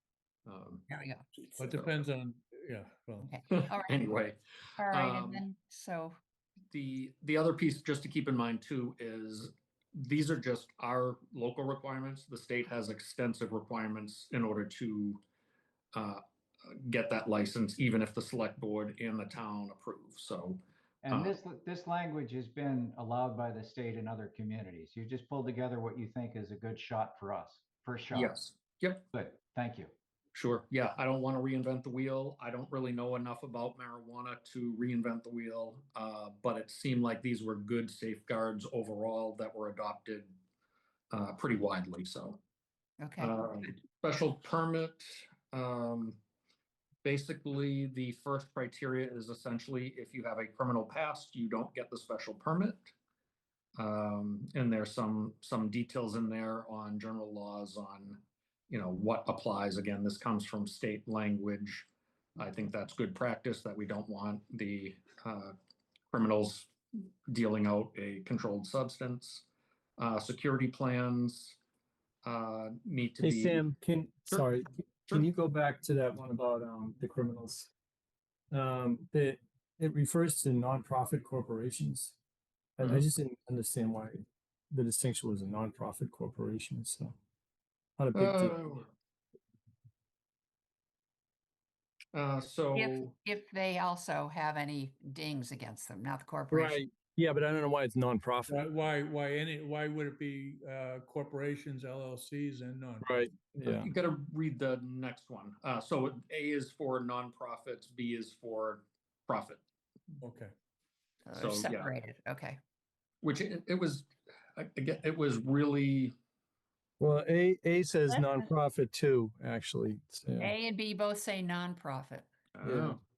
Um, There we go. Well, It depends on, yeah, well, Okay, all right. Anyway, All right, um, and then, so, the, the other piece just to keep in mind too is these are just our local requirements. The state has extensive requirements in order to uh, get that license, even if the select board and the town approve. So Uh, and this, this language has been allowed by the state and other communities. You just pulled together what you think is a good shot for us, first shot. yes, Good, thank you. sure. Yeah, I don't want to reinvent the wheel. I don't really know enough about marijuana to reinvent the wheel. uh, But it seemed like these were good safeguards overall that were adopted uh, pretty widely, so. okay. Um, Special permit, um, basically, the first criteria is essentially if you have a criminal past, you don't get the special permit. Um, and there's some, some details in there on general laws on, you know, what applies. Again, this comes from state language. I think that's good practice that we don't want the, uh, criminals dealing out a controlled substance. Uh, security plans, uh, need to Hey, be. Sam, can, Sure, sorry, c- sure. can you go back to that one about, um, the criminals? Um, that, it refers to nonprofit corporations. And I Mhm. just didn't understand why the distinction was a nonprofit corporation, so. Not a big deal. Oh. Uh, so, If they also have any dings against them, not the corporation. Right, yeah, but I don't know why it's why- nonprofit. why, why any, why would it be uh, corporations, LLCs and none? Right, uh, yeah, you gotta read the next one. Uh, so A is for nonprofits, B is for profit, Okay. Uh, they're so, yeah. Separated, okay. which it, it was, a- again, it was really, well, A, A says That's- nonprofit too, actually, so, A and B both say nonprofit. uh,